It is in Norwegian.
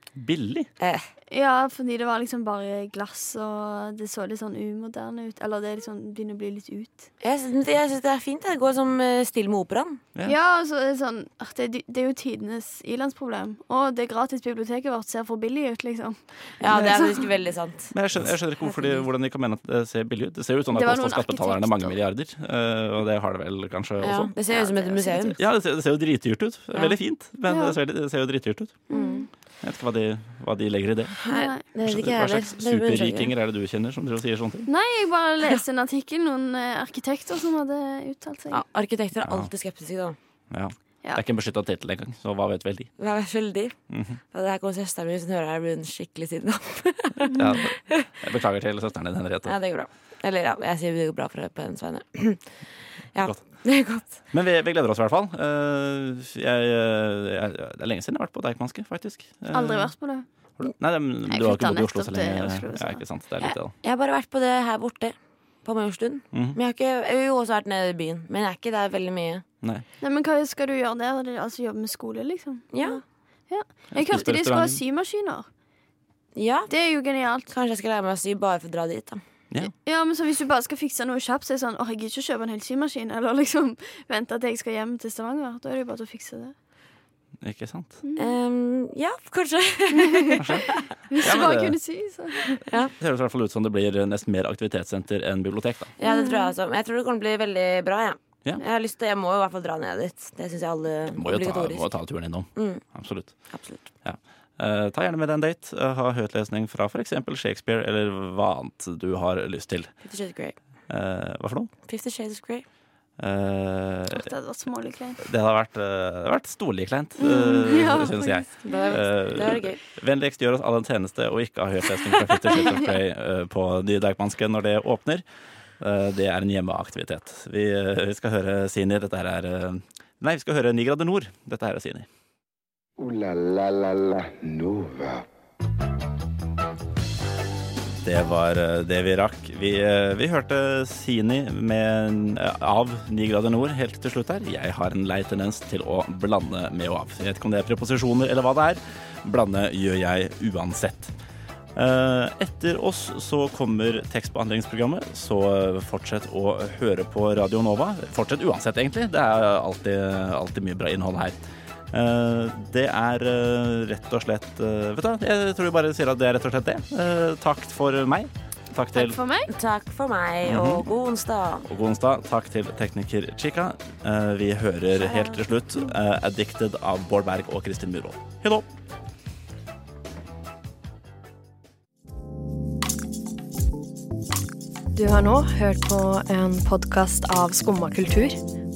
Billig. Eh, Ja, fordi det var liksom bare glass, og det så litt sånn umoderne ut. Eller det liksom begynner å bli litt ut. jeg syns jeg syns det er fint. Det går som eh, still med operaen. Ja. Ja, og så er det sånn at det, det er jo tidenes ilandsproblem. Og det gratis biblioteket vårt ser for billig ut, liksom. Ja, det er faktisk veldig sant. Men jeg skjønner, jeg skjønner ikke hvorfor de, hvordan de kan mene at det ser billig ut. Det ser jo ut som det Det har var kosta noen skattebetalerne mange arkitekter. milliarder, eh, og det har det vel kanskje Ja, også. det ser ut som et Ja, det er museum. sikkert. Ja, det ser, det ser jo dritdyrt ut. Veldig fint, men Ja. det, ser, det ser jo dritdyrt ut. Mm. Jeg vet ikke hva de, hva de legger i det. Nei, det vet ikke jeg Hva heller. slags Det blir undersøkt. superrikinger er det du kjenner som driver og sier sånne ting? Nei, jeg bare leste en artikkel, noen eh, arkitekter som hadde uttalt seg. Ja, arkitekter er Ja. alltid skeptiske, da. Ja. Det Ja. er ikke en beskytta tittel engang, så hva vet vel de? Hva er skyldig? Mhm. Ja, det her kommer søsteren min, hvis hun hører det her, blir hun skikkelig siden av. Ja, jeg beklager til søsteren din, Henriette. Ja, det går bra. Eller ja, jeg sier det går bra for på hennes vegne. Ja, Godt. det er godt. Men vi, vi gleder oss i hvert fall. Eh, jeg, jeg, det er lenge siden jeg har vært på Deichmanske, faktisk. Eh, Aldri vært på det. har du- Nei, det, men Jeg du har ikke bodd flyttet i Oslo så nettopp til lenge. Oslo, så- ja, ikke sant. Det er litt det, da. Jeg har bare vært på det her borte, på Majorstuen. Mhm. Men jeg har, ikke, jeg har jo også vært nede i byen, men jeg er ikke der veldig mye. Nei. Nei, men hva skal du gjøre der? Er det Altså jobbe med skole, liksom? Ja, Jeg spise på hørte de skal ha restauranten. symaskiner. ja. Det er jo genialt. Kanskje jeg skal lære meg å sy bare for å dra dit, da. Ja, men så Hvis du bare skal fikse noe kjapt, så er det sånn åh, jeg gidder ikke kjøpe en hel symaskin. Eller liksom vente til jeg skal hjem til Stavanger. Da er det jo bare til å fikse det. Ikke sant. Ehm, ja, kanskje. Hvis Ja, du men bare det- kunne sy, så. Det høres i hvert fall ut som det blir nesten mer aktivitetssenter enn bibliotek, da. Ja, det tror jeg også. Men Jeg tror det kommer til å bli veldig bra, jeg. Ja. Jeg har lyst til, jeg må jo i hvert fall dra ned dit. Det syns jeg alle Må jo ta, obligatorisk. må jo ta turen innom. Mm. Absolutt. Absolutt. Eh, ta gjerne med deg en date. eh, ha høytlesning fra f.eks. Shakespeare, eller hva annet du har lyst til. Fifty Shades of Grey. Eh, hva for noe? Fifty Shades of Grey. Eh, Åh, Det hadde vært så målig kleint. det har vært, eh, det har vært storlig kleint, ja, uh, syns jeg. Det var, Mm. det var Eh, gøy. vennligst gjør oss alle en tjeneste og ikke ha høytlesning fra Fifty Shades of Grey eh, på Nye Deichmanske når det åpner. Eh, det er en hjemmeaktivitet. Vi, eh, vi skal høre Sini. Dette her er eh, Nei, vi skal høre Ni grader nord. Dette her er Sini. Ooh la la la la Nova. Det var eh, det vi rakk. Vi, eh, vi hørte Sini med, eh, av 9 grader nord helt til slutt her. Jeg har en lei tendens til å blande med og av. Jeg vet ikke om det er preposisjoner eller hva det er. Blande gjør jeg uansett. Eh, Etter oss så kommer tekstbehandlingsprogrammet, så eh, fortsett å høre på Radio Nova. Fortsett uansett, egentlig. Det er alltid, alltid mye bra innhold her. Eh, Det er eh, rett og slett eh, Vet du, hva, jeg tror vi bare sier at det er rett og slett det. Eh, Takk for meg. Takk til Takk for meg. Takk for meg, Mhm. og god onsdag. og god onsdag. Takk til tekniker Chica. Eh, Vi hører helt til slutt eh, 'Addicted' av Bård Berg og Kristin Murvold. Hello! Du har nå hørt på en podkast av Skumma kultur.